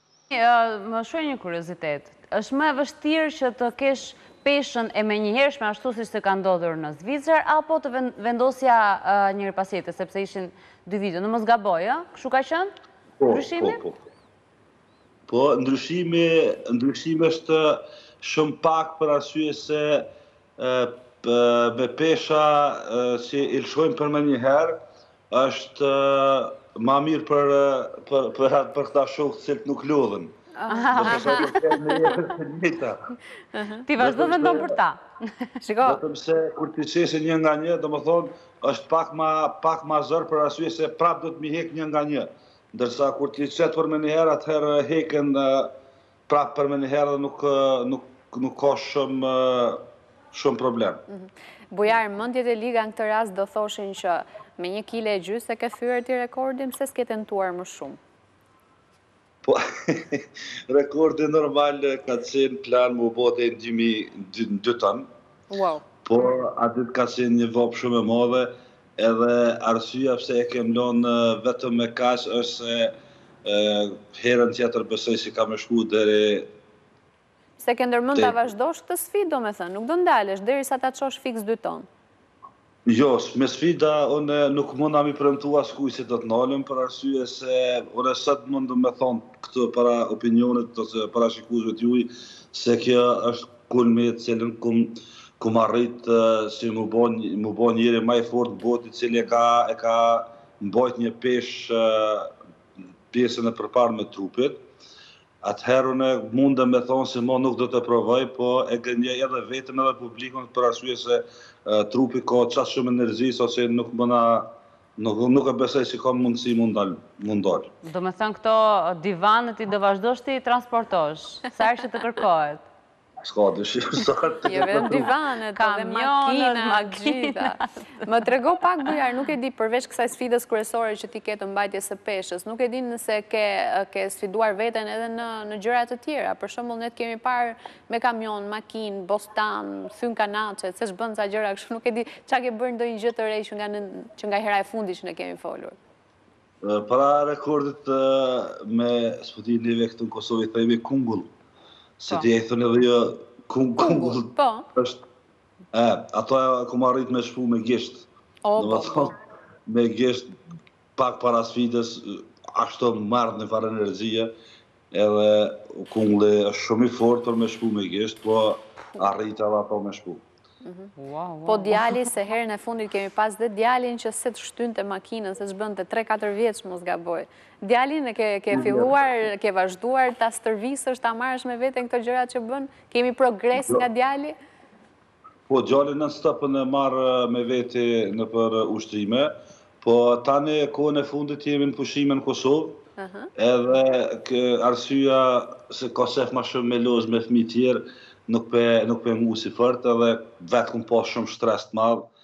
Më shuaj një kuriozitet, është më e vështirë që të kesh peshën e menjëhershme ashtu siç të ka ndodhur në Zvicër apo të vendosen njëri pas tjetrit, sepse ishin dy video, në mos gaboj ë, kështu ka qenë ndryshimi? Po, po, po. Po, ndryshimi, ndryshimi është shumë pak për arsye se me pesha që i lëshojnë për menjëherë, është ma mirë për, për, për, për këta shokë të cilët nuk lodhen. Ti vazhdo mendon për ta. Shiko. Vetëm se kur t'i qet një nga një, domethonë, është pak ma, pak ma zor për arsye se prapë do m'i hek një nga një. Ndërsa kur t'i qet për menjëherë atëherë heken prapë për menjëherë dhe nuk nuk nuk ka shumë shumë problem. Mhm. Bujar, mendjet e liga në këtë rast do thoshin që me një kile e gjysë e ke thyre ti rekordin, pse s'ke tentuar më shumë? Po, rekordi normal ka qenë plan m'u bo te dy mi, dy ton. Wow. Por, at ditë ka qenë një vapë shumë e madhe, Edhe arsyeja pse e kem lënë vetëm me kaq është se herën tjetër besoj se kam me shku deri Se ke ndërmend ta vazhdosh këtë sfidë domethënë, nuk do ndalesh derisa ta çosh fiks dy ton? Jo, me sfida unë nuk mund t'ia premtu askujt se do të ndalem për arsye se unë sot mund me thonë këtu para opinionit ose para shikuesve tuaj se kjo është Kulmi të cilin kum arrit si mu bo mu bo njeri ma i fort në botë i cili e ka e ka mbajt një peshë pjesën e përparme të trupit atëherë unë mundem me thonë se ma nuk do të provoj po e gënjej edhe veten edhe publikun për arsye se trupi ka qaq shumë energji sa që nuk më na Nuk nuk e besoj si ka mundësi mund dal, mund dal. Do me thënë këto divanët do vazhdosh t'i transportosh, sa herë që të kërkohet. Ska dyshim, sa herë të kërkohet. Jo vetëm divanët, po dhe makinat, makinat. Më trego pak Bujar, nuk e di përveç kësaj sfidës kryesore që ti ke të mbajtjes së peshës, nuk e di nëse ke ke sfiduar veten edhe në në gjëra të tjera. Për shembull ne të kemi parë me kamionë, makinë, bostan, thyn kanaçe, se ç'bën ca gjëra kështu, nuk e di, ça ke bërë ndonjë gjë të re që nga që nga hera e fundit që ne kemi folur? Para rekordit me sputin neve këtu në Kosovë i themi kungull. Se po. ti e thënë edhe ju kungull. Po. Është e, ato e kum arrit me shpu me gisht. O, po, po. Me gisht Pak para sfidës, ashtu më erdh një farë energjie edhe kungulli është shumë i fortë për me shpu me gisht, po arrita dhe ato me shpu. Po djali, se herën e fundit kemi pas dhe djalin që seç shtynte makinën, seç bënte 3-4 vjeç mos gaboj. Djalin e ke filluar, ke vazhduar ta stërvisësh ta marrësh me vete këto gjëra që bën? Kemi progres nga djali? Po djali non stop e marr me veti nëpër ushtrime, po tani kohën e fundit jemi në pushime në Kosovë, edhe arsyeja se ka qef ma shumë me lozë me fëmijë tjerë, nuk p'e nuk p'e ngusi fort edhe vet kum pas shumë stres të madh,